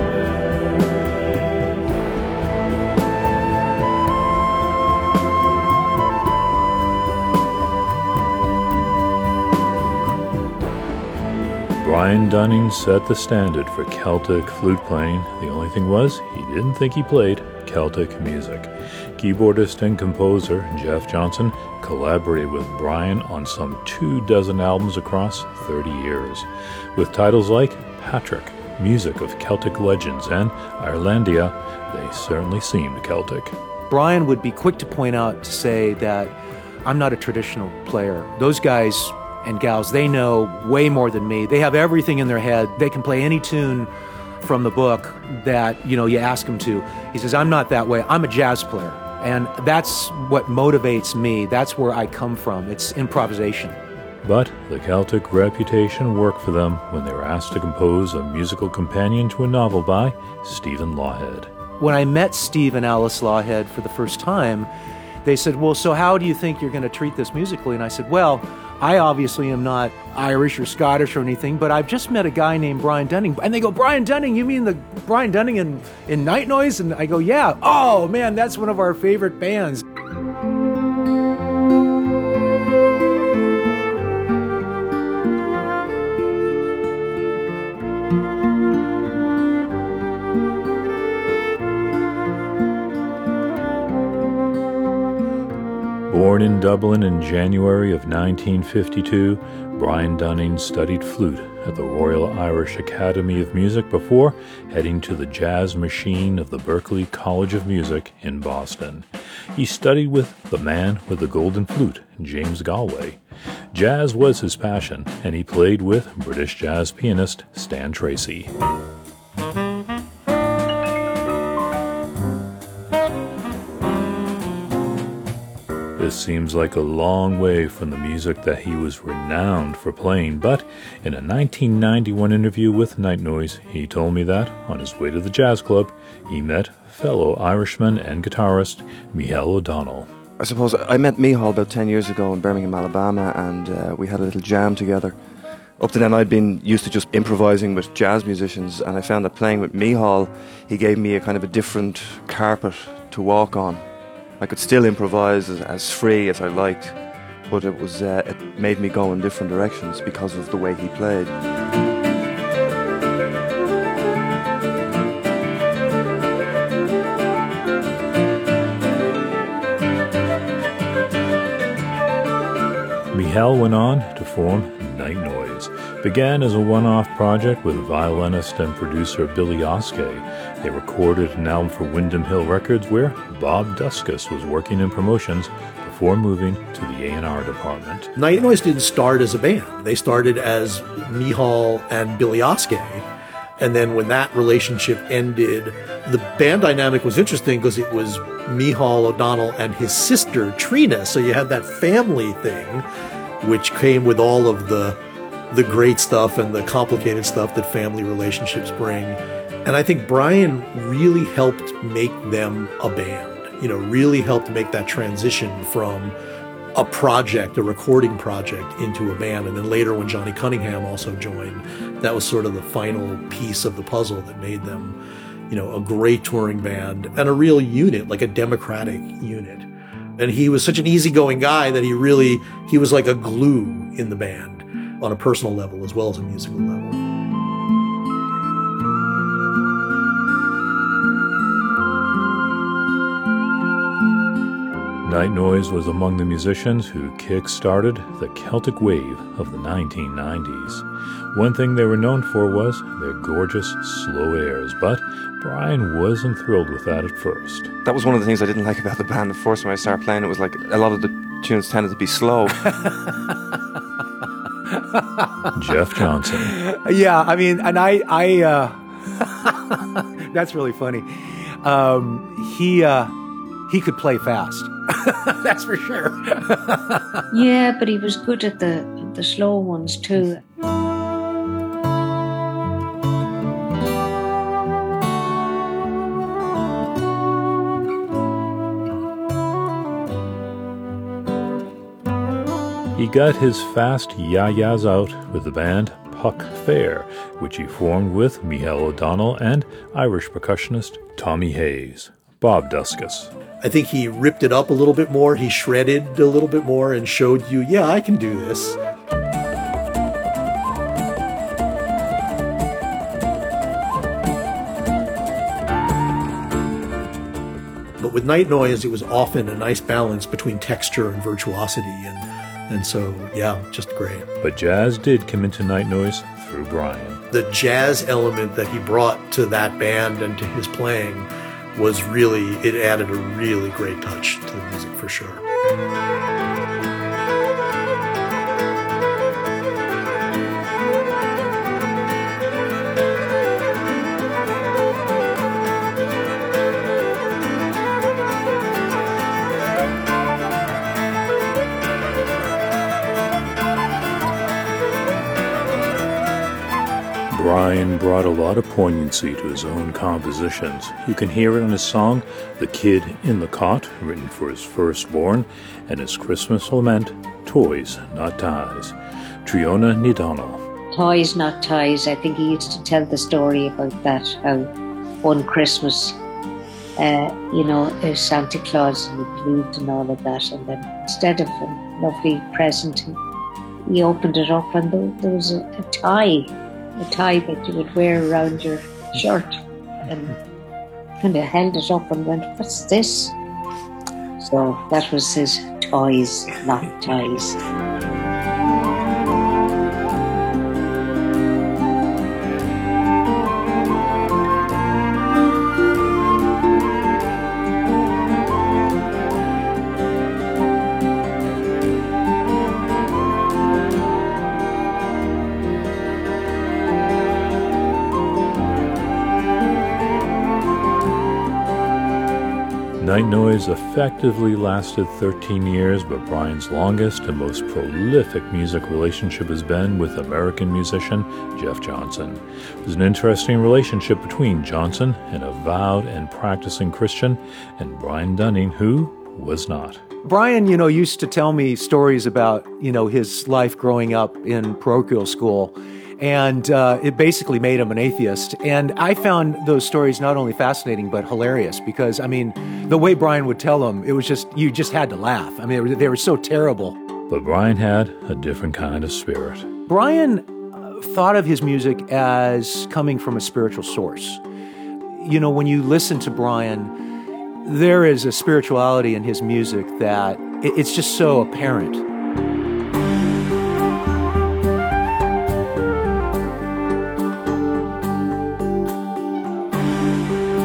Brian Dunning set the standard for Celtic flute playing. The only thing was, he didn't think he played Celtic music. Keyboardist and composer Jeff Johnson collaborated with Brian on some two dozen albums across 30 years, with titles like Patrick, Music of Celtic Legends, and Irelandia. They certainly seemed Celtic. Brian would be quick to point out to say that I'm not a traditional player. Those guys and gals, they know way more than me. They have everything in their head. They can play any tune from the book that, you know, you ask him to. He says, I'm not that way. I'm a jazz player. And that's what motivates me. That's where I come from. It's improvisation. But the Celtic reputation worked for them when they were asked to compose a musical companion to a novel by Stephen Lawhead. When I met Steve and Alice Lawhead for the first time, they said, Well, so how do you think you're going to treat this musically? And I said, Well, I obviously am not Irish or Scottish or anything, but I've just met a guy named Brian Dunning. And they go, Brian Dunning, you mean the Brian Dunning in, in Nightnoise? And I go, Yeah. Oh, man, that's one of our favorite bands. Born in Dublin in January of 1952, Brian Dunning studied flute at the Royal Irish Academy of Music before heading to the jazz machine of the Berklee College of Music in Boston. He studied with the man with the golden flute, James Galway. Jazz was his passion, and he played with British jazz pianist Stan Tracey. This seems like a long way from the music that he was renowned for playing, but in a 1991 interview with Nightnoise, he told me that, on his way to the jazz club, he met fellow Irishman and guitarist Micheál O'Donnell. I suppose I met Micheál about 10 years ago in Birmingham, Alabama, and uh, we had a little jam together. Up to then, I'd been used to just improvising with jazz musicians, and I found that playing with Micheál, he gave me a kind of a different carpet to walk on. I could still improvise as, as free as I liked, but it was uh, it made me go in different directions because of the way he played. Micheál went on to form Nightnoise. Began as a one-off project with violinist and producer Billy Oskay. They recorded an album for Windham Hill Records where Bob Duskis was working in promotions before moving to the A&R department. Nightnoise didn't start as a band. They started as Micheál and Billy Oskay. And then when that relationship ended, the band dynamic was interesting because it was Micheál O'Donnell and his sister Triona. So you had that family thing, which came with all of the the great stuff and the complicated stuff that family relationships bring. And I think Brian really helped make them a band. You know, really helped make that transition from a project, a recording project, into a band. And then later, when Johnny Cunningham also joined, that was sort of the final piece of the puzzle that made them, you know, a great touring band and a real unit, like a democratic unit. And he was such an easygoing guy that he really, he was like a glue in the band on a personal level as well as a musical level. Nightnoise was among the musicians who kick-started the Celtic wave of the 1990s. One thing they were known for was their gorgeous slow airs, but Brian wasn't thrilled with that at first. That was one of the things I didn't like about the band at first when I started playing. It was like a lot of the tunes tended to be slow. Jeff Johnson. Yeah, I mean, and I, I, uh, that's really funny. Um, he, uh, he could play fast. that's for sure. yeah, but he was good at the the slow ones too. He got his fast yah-yahs out with the band Puck Fair, which he formed with Micheál O'Donnell and Irish percussionist Tommy Hayes. Bob Duskis. I think he ripped it up a little bit more. He shredded a little bit more and showed you, yeah, I can do this. But with Nightnoise, it was often a nice balance between texture and virtuosity. And, and so, yeah, just great. But jazz did come into Nightnoise through Brian. The jazz element that he brought to that band and to his playing was really, it added a really great touch to the music for sure. Brought a lot of poignancy to his own compositions. You can hear it in his song, The Kid in the Cot, written for his firstborn, and his Christmas lament, Toys, Not Ties. Triona Dhomhnaill. Toys, not ties. I think he used to tell the story about that, how one Christmas, uh, you know, Santa Claus and he believed and all of that, and then instead of a lovely present, he opened it up and there was a, a tie a tie that you would wear around your shirt and kind of held it up and went, What's this? So that was his toys, not ties. Noise effectively lasted 13 years, but Brian's longest and most prolific music relationship has been with American musician Jeff Johnson. It was an interesting relationship between Johnson, an avowed and practicing Christian, and Brian Dunning, who was not. Brian, you know, used to tell me stories about, you know, his life growing up in parochial school and uh, it basically made him an atheist. And I found those stories not only fascinating but hilarious because I mean, the way Brian would tell them, it was just you just had to laugh. I mean, they were, so terrible. But Brian had a different kind of spirit. Brian uh, thought of his music as coming from a spiritual source. You know, when you listen to Brian, there is a spirituality in his music that it's just so apparent.